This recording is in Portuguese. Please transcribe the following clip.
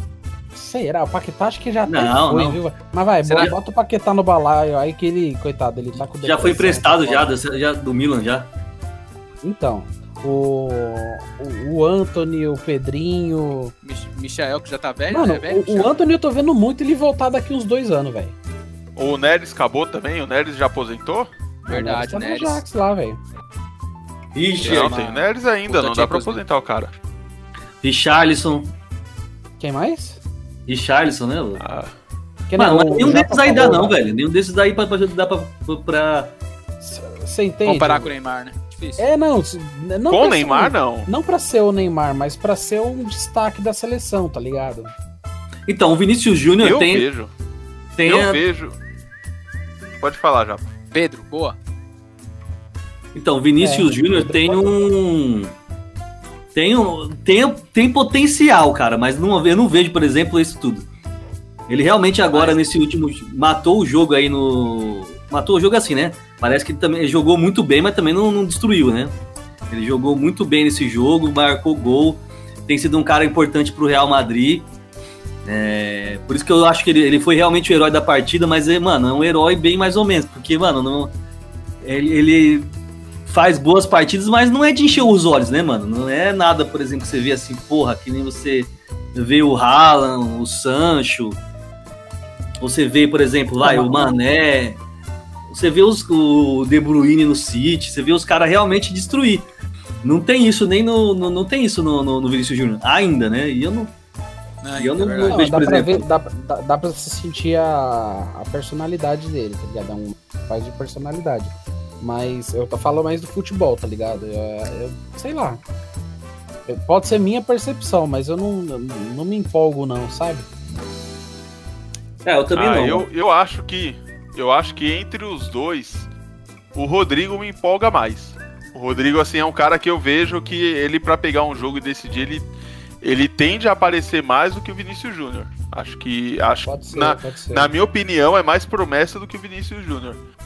Será? O Paquetá acho que já não, foi, não. viu? Mas vai, Será? bota o Paquetá no balaio aí que ele, coitado, ele tá com Já foi emprestado já, do, já do Milan já. Então, o, o, o Anthony, o Pedrinho. Michael, que já tá velho, Mano, né? Velho, o, o Anthony eu tô vendo muito ele voltar daqui uns dois anos, velho. O Neres acabou também? O Neres já aposentou? Verdade, tá Neres. no Jax lá, velho. Ixi, não, tem o Neres ainda, não dá pra aposentar o cara. Richarlison. Quem mais? Richarlison, né? Ah. Mano, não, nenhum desses aí dá, não, velho. Nenhum desses aí pra, pra, dá pra. pra... Você entende? Comparar com o Neymar, né? Difícil. É, não. não com o Neymar, um, não. Não pra ser o Neymar, mas pra ser um destaque da seleção, tá ligado? Então, o Vinícius Júnior eu tem. Vejo. Tem eu a... vejo. Pode falar já. Pedro, boa. Então, Vinícius é, Júnior tem um. Tem, um, tem, tem potencial, cara, mas não, eu não vejo, por exemplo, isso tudo. Ele realmente agora, mas... nesse último. Matou o jogo aí no. Matou o jogo assim, né? Parece que ele também jogou muito bem, mas também não, não destruiu, né? Ele jogou muito bem nesse jogo, marcou gol, tem sido um cara importante pro Real Madrid. É, por isso que eu acho que ele, ele foi realmente o herói da partida, mas, é, mano, é um herói bem mais ou menos, porque, mano, não, ele, ele faz boas partidas, mas não é de encher os olhos, né, mano? Não é nada, por exemplo, que você vê assim, porra, que nem você vê o Haaland, o Sancho, você vê, por exemplo, lá, o Mané, você vê os, o De Bruyne no City, você vê os caras realmente destruir. Não tem isso nem no, no não tem isso no, no, no Vinícius Júnior ainda, né? E eu não ah, eu não, não, vejo, dá, pra ver, dá, dá, dá pra você sentir a, a personalidade dele, tá ligado? É um faz de personalidade. Mas eu tô falando mais do futebol, tá ligado? Eu, eu sei lá. Pode ser minha percepção, mas eu não, não me empolgo, não, sabe? É, eu também ah, não. Eu, eu acho que eu acho que entre os dois, o Rodrigo me empolga mais. O Rodrigo, assim, é um cara que eu vejo que ele, para pegar um jogo e decidir, ele, ele tende a aparecer mais do que o Vinícius Júnior. Acho que. Acho, Pode ser, na, pode ser. na minha opinião, é mais promessa do que o Vinícius Júnior.